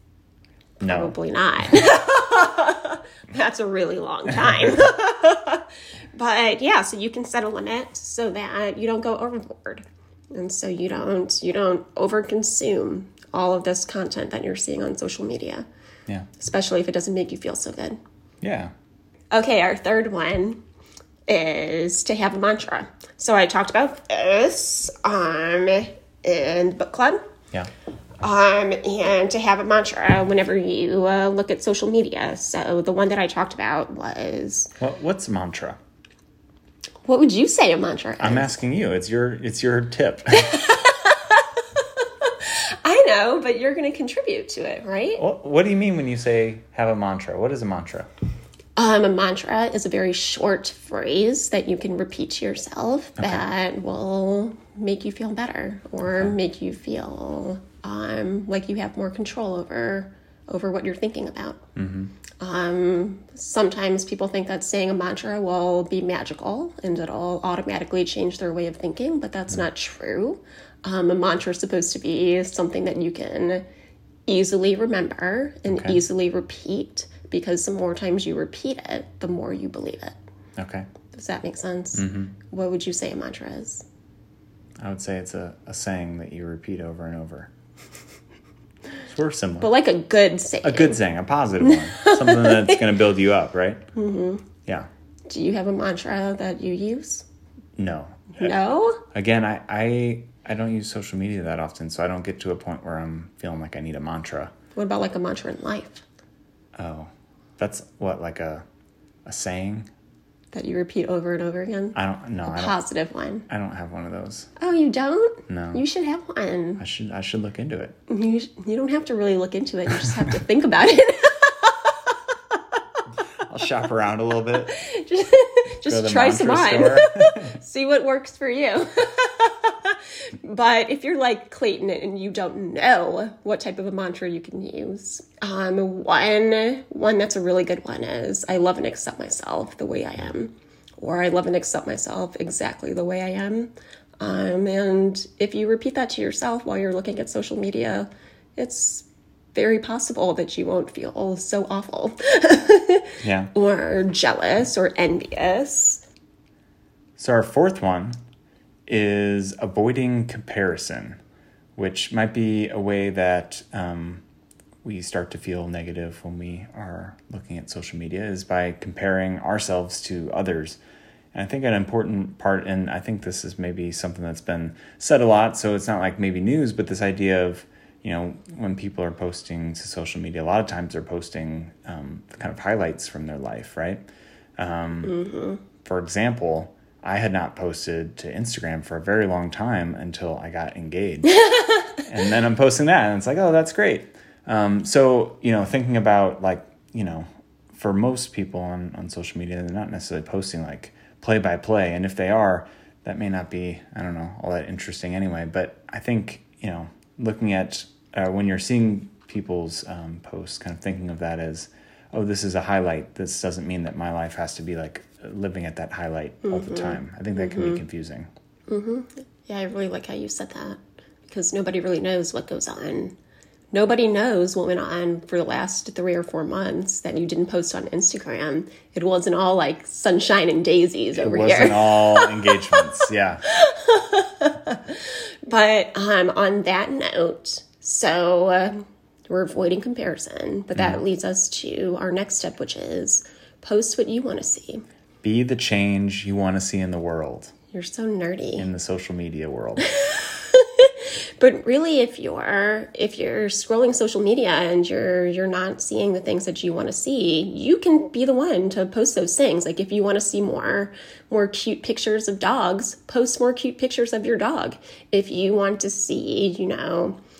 No. Probably not. That's a really long time. but yeah, so you can set a limit so that you don't go overboard. And so you don't you don't overconsume all of this content that you're seeing on social media, Yeah. especially if it doesn't make you feel so good. Yeah. Okay, our third one is to have a mantra. So I talked about this um in book club. Yeah. um, and to have a mantra whenever you uh, look at social media. So the one that I talked about was, What what's mantra? what would you say a mantra? I'm is? asking you. It's your it's your tip. I know, but you're going to contribute to it, right? what, what do you mean when you say have a mantra? What is a mantra? Um, a mantra is a very short phrase that you can repeat to yourself that will make you feel better or make you feel um, like you have more control over over what you're thinking about. Um, sometimes people think that saying a mantra will be magical and it'll automatically change their way of thinking, but that's not true. Um, a mantra is supposed to be something that you can easily remember and easily repeat because the more times you repeat it, the more you believe it. Okay. Does that make sense? Mm-hmm. What would you say a mantra is? I would say it's a, a saying that you repeat over and over. So we're similar. But like a good saying. a good saying, a positive one, something that's going to build you up, right? Mm-hmm. Yeah. Do you have a mantra that you use? No. No? Again, I, I I don't use social media that often, so I don't get to a point where I'm feeling like I need a mantra. What about like a mantra in life Oh, that's what like a a saying. that you repeat over and over again? I don't no. I don't. Positive one. I don't have one of those. Oh, you don't? No. You should have one. I should I should look into it. You, sh- you don't have to really look into it. You just have to think about it. I'll shop around a little bit. just go to the try some mantra on. store. see what works for you. but if you're like Clayton and you don't know what type of a mantra you can use, um, one one that's a really good one is I love and accept myself the way I am, or I love and accept myself exactly the way I am. Um, and if you repeat that to yourself while you're looking at social media, it's very possible that you won't feel so awful Yeah. or jealous or envious. So our fourth one is avoiding comparison, which might be a way that um, we start to feel negative when we are looking at social media is by comparing ourselves to others. And I think an important part, and I think this is maybe something that's been said a lot, so it's not like maybe news, but this idea of you know when people are posting to social media, a lot of times they're posting um, kind of highlights from their life, right? for example, I had not posted to Instagram for a very long time until I got engaged. and then I'm posting that, and it's like, oh, that's great. Um, so, you know, thinking about like, you know, for most people on, on social media, they're not necessarily posting like play by play. And if they are, that may not be, I don't know, all that interesting anyway. But I think, you know, looking at uh, when you're seeing people's um, posts, kind of thinking of that as, oh, this is a highlight. This doesn't mean that my life has to be like living at that highlight all Mm-hmm. the time. I think that can be confusing. Yeah, I really like how you said that because nobody really knows what goes on Nobody knows what went on for the last three or four months that you didn't post on Instagram. It wasn't all like sunshine and daisies over It wasn't here. all engagements. Yeah. But um, on that note, so uh, we're avoiding comparison, but that Mm-hmm. leads us to our next step, which is post what you want to see. Be the change you want to see in the world, You're so nerdy. in the social media world. But really, if you're if you're scrolling social media and you're you're not seeing the things that you want to see, you can be the one to post those things. Like if you want to see more more cute pictures of dogs, post more cute pictures of your dog. If you want to see, you know,